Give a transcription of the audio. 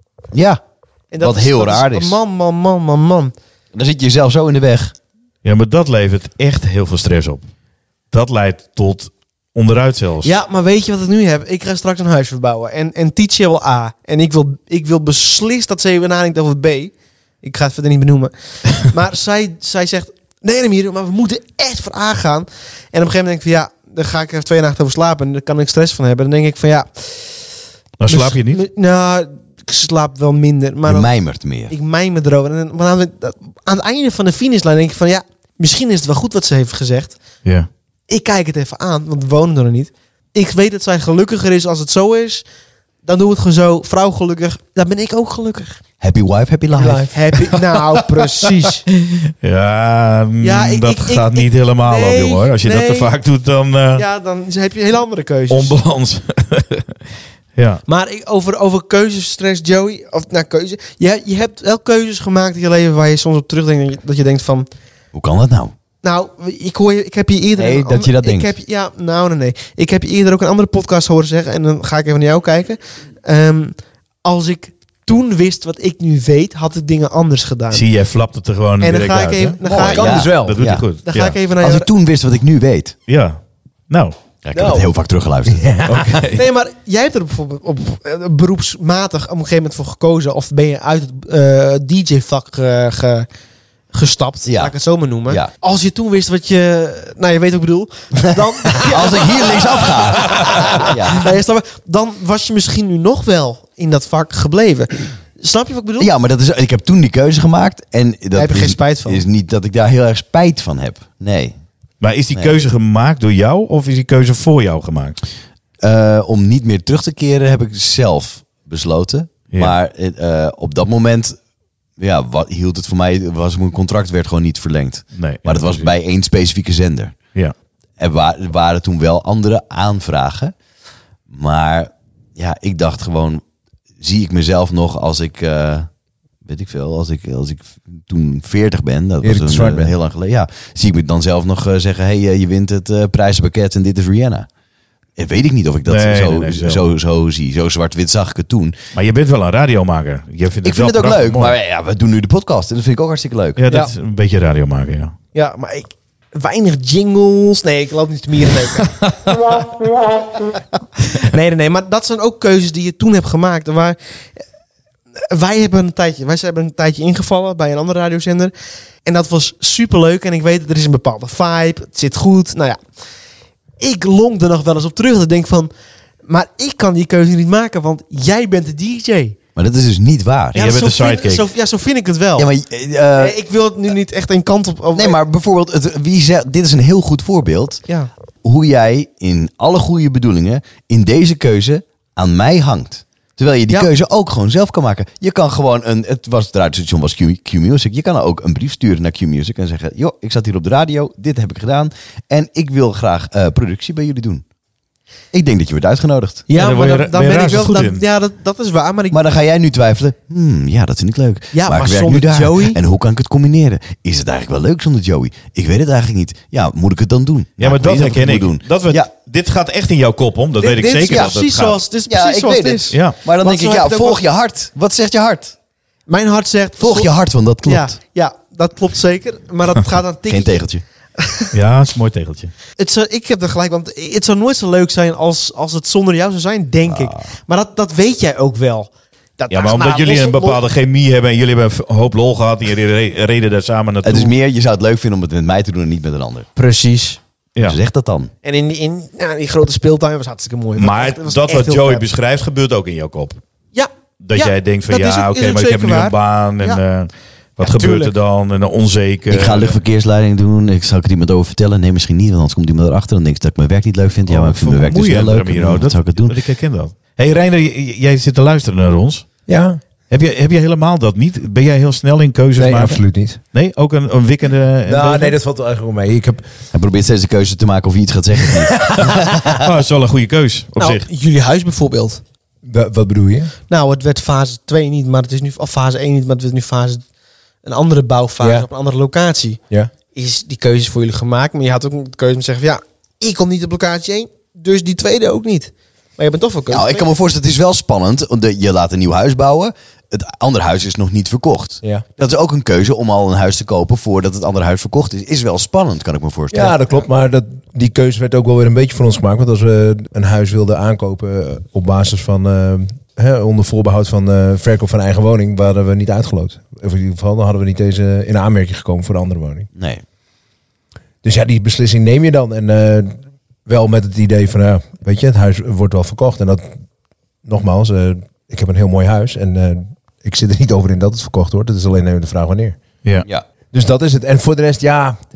Ja, En Wat heel raar is. Man, man, man, man, man. dan zit je jezelf zo in de weg. Ja, maar dat levert echt heel veel stress op. Dat leidt tot onderuit zelfs. Ja, maar weet je wat ik nu heb? Ik ga straks een huis verbouwen. En, en Tietje wil A. En ik wil, ik wil beslist dat ze even nadenkt over B. Ik ga het verder niet benoemen. maar zij, zij zegt, nee Remier, maar we moeten echt voor A gaan. En op een gegeven moment denk ik van, ja, daar ga ik even twee nachten over slapen. En daar kan ik stress van hebben. Dan denk ik van, ja... Dan slaap je niet. mis- Nou, ik slaap wel minder. Maar je dan- mijmert meer. ik mijmer erover. En dan- maar aan, het, aan het einde van de finishlijn denk ik van, ja, misschien is het wel goed wat ze heeft gezegd. Ja. Ik kijk het even aan, want we wonen er nog niet. Ik weet dat zij gelukkiger is als het zo is. Dan doen we het gewoon zo. Vrouw gelukkig, dan ben ik ook gelukkig. Happy wife, happy life. Happy. Nou, precies. Ja, mm, Ja, ik- dat ik- ik- gaat ik- niet helemaal nee, op, jongen. hoor. Als je dat nee. te vaak doet, dan eh, Ja, dan heb je een hele andere keuzes. onbalans. ja. maar ik, over, over keuzestress, Joey. Of nou, keuze. Je, je hebt wel keuzes gemaakt in je leven waar je soms op terugdenkt. Dat je denkt van, Hoe kan dat nou? Nou, ik, hoor je, ik heb je eerder... Nee, een dat je dat ik denkt. Heb, ja, nou, nee, nee. Ik heb je eerder ook een andere podcast horen zeggen. En dan ga ik even naar jou kijken. Ehm, als ik toen wist wat ik nu weet, had ik dingen anders gedaan. Zie je, flapt het er gewoon en dan direct ga ik uit, hè? even... Dan ga, Mooi, ik, kan Kan Ja. dus dus wel. Dat doet Ja. hij goed. dan ja. ga ik even naar Als jou... ik toen wist wat ik nu weet. Ja. Nou, Ja, ik heb het heel vaak teruggeluisterd. Nee, maar jij hebt er bijvoorbeeld op, eh, beroepsmatig op een gegeven moment voor gekozen. Of ben je uit het eh, DJ-vak gestapt, Ja. laat ik het zo maar noemen. Ja. Als je toen wist wat je... Nou, je weet wat ik bedoel. Dan, Als ik hier linksaf ga. Ja. Nou, ja, snap je? dan was je misschien nu nog wel in dat vak gebleven. Snap je wat ik bedoel? Ja, maar dat is, ik heb toen die keuze gemaakt. En dat heb je is, geen spijt van. is niet dat ik daar heel erg spijt van heb. Nee. maar is die Nee. keuze gemaakt door jou of is die keuze voor jou gemaakt? Eh, om niet meer terug te keren heb ik zelf besloten. Ja. Maar eh, eh, op dat moment ja, wat, hield het voor mij. Was, mijn contract werd gewoon niet verlengd. Nee. Maar dat was bij één specifieke zender. Ja. Er wa- er waren toen wel andere aanvragen. Maar ja, ik dacht gewoon, zie ik mezelf nog als ik, eh, weet ik veel, als ik, als ik toen 40 ben, dat Erik de was Zwart een, eh, bent. heel lang geleden. Ja, zie ik me dan zelf nog eh, zeggen, hey, eh, je wint het eh, prijzenpakket en dit is Rihanna. En weet ik niet of ik dat Nee, zo, nee, nee, zo, zo. zo, zie. Zo zwart-wit zag ik het toen. Maar je bent wel een radiomaker. Je vindt het Ik wel vind het ook prachtig leuk, mooi. maar ja, we doen nu de podcast. En dat vind ik ook hartstikke leuk. Ja, dat Ja. is een beetje radiomaker, ja. Ja, maar ik... Weinig jingles. Nee, ik loop niet te mieren. Nee, nee, nee, nee. Maar dat zijn ook keuzes die je toen hebt gemaakt. Waar, eh, wij, hebben een tijdje, wij zijn- hebben een tijdje ingevallen bij een andere radiozender. En dat was superleuk. En ik weet, er is een bepaalde vibe. Het zit goed. Nou ja. Ik long er nog wel eens op terug. Dat ik denk van... Maar ik kan die keuze niet maken, want jij bent de DJ. Maar dat is dus niet waar. Ja. jij bent zo de vind- sidekick. zo- ja, zo vind ik het wel. Ja, maar, eh, Nee, ik wil het nu niet echt een kant op. op nee, maar bijvoorbeeld, het, wie zegt, dit is een heel goed voorbeeld. Ja. hoe jij in alle goede bedoelingen in deze keuze aan mij hangt. Terwijl je die Ja. keuze ook gewoon zelf kan maken. Je kan gewoon een. Het was het radiostation was Q, Q Music. Je kan ook een brief sturen naar Q Music en zeggen: joh, ik zat hier op de radio, dit heb ik gedaan. En ik wil graag eh, productie bij jullie doen. Ik denk dat je wordt uitgenodigd. Ja, Ja, dan maar word je dan, ra- dan ben je ben ik razend wel... goed dan- in. ja, dat, dat is waar, maar ik... Maar dan ga jij nu twijfelen. Hmm, ja, dat vind ik leuk. Ja, maar ik werk zonder nu daar. Joey? En hoe kan ik het combineren? Is het eigenlijk wel leuk zonder Joey? Ik weet het eigenlijk niet. Ja, moet ik het dan doen? Ja, maar ik weet dat niet of herken het ik. moet doen. Dat we, Ja. Dit gaat echt in jouw kop om. Dat dit- weet ik dit zeker is dat dat precies gaat. zoals, dit is Ja, precies ik zoals weet het het. is. Ja. Maar dan Want denk zo ik, ja, heb ik volg ook je hart. Wat zegt je hart? Mijn hart zegt... Volg je hart, want dat klopt. Ja, ja, dat klopt zeker. Maar dat gaat aan Geen tikken. tegeltje. Ja, dat is een mooi tegeltje. Het zou, ik heb er gelijk, want het zou nooit zo leuk zijn als, als het zonder jou zou zijn, denk ik. Maar dat, dat weet jij ook wel. Dat, Ah. Ja, dat- maar omdat nou, jullie los- een bepaalde chemie hebben en jullie hebben een hoop lol gehad en jullie re- reden daar samen naartoe. Het is meer, je zou het leuk vinden om het met mij te doen en niet met een ander. Dus Precies. Ja. Zeg dat dan. En in, die- in nou, die grote speeltuin was hartstikke mooi. Dat was echt- Maar was dat echt wat heel Joey vet. beschrijft gebeurt ook in jouw kop. Ja. Dat ja, jij denkt van dat is ja, ook- oké, is ook maar ik heb nu zeker een waar. baan en Ja. eh, wat gebeurt er tuurlijk. dan? En dan onzeker. Ik ga luchtverkeersleiding doen. Ik zal ik er iemand over vertellen. Nee, misschien niet, want anders komt iemand erachter en denkt dat ik mijn werk niet leuk vind. Ja, maar ik vind mijn werk dus wel Oh, Vermoeiend, leuk. Ramiro, en Dat zou ik het doen. Ik herken dat. hey, Reiner, j- j- jij zit te luisteren naar ons. Ja. Heb je, heb je helemaal dat niet? Ben jij heel snel in keuzes Nee, maken? absoluut niet. Nee, ook een, een wikkende... Nou, nee, dat valt wel eigenlijk wel mee. Ik heb, Hij probeert steeds de keuze te maken of hij iets gaat zeggen. of niet. Oh, dat is wel een goede keus op Nou, zich. jullie huis bijvoorbeeld. wa- wat bedoel je? Nou, het werd fase 2 niet, maar het is nu of fase 1 niet, maar het werd nu fase een andere bouwfase Ja. op een andere locatie. Ja. Is die keuzes voor jullie gemaakt, maar je had ook de keuze om te zeggen van, ja, ik kom niet op locatie 1, dus die tweede ook niet. Maar je bent toch wel keuze. Nou, ik kan me voorstellen, het is wel spannend. want de- Je laat een nieuw huis bouwen. Het andere huis is nog niet verkocht. Ja. Dat is ook een keuze om al een huis te kopen voordat het andere huis verkocht is. Is wel spannend, kan ik me voorstellen. Ja, dat klopt. Maar dat, die keuze werd ook wel weer een beetje voor ons gemaakt. Want als we een huis wilden aankopen eh, op basis van... eh, hè, onder voorbehoud van eh, verkoop van eigen woning... waren we niet uitgeloot. Of in ieder geval, dan hadden we niet deze in aanmerking gekomen voor de andere woning. Nee. Dus ja, die beslissing neem je dan. En eh, wel met het idee van, ja, weet je, het huis wordt wel verkocht. En dat, nogmaals, eh, ik heb een heel mooi huis. En eh, ik zit er niet over in dat het verkocht wordt. Het is alleen even de vraag wanneer. Ja. Ja. Dus dat is het. En voor de rest, ja,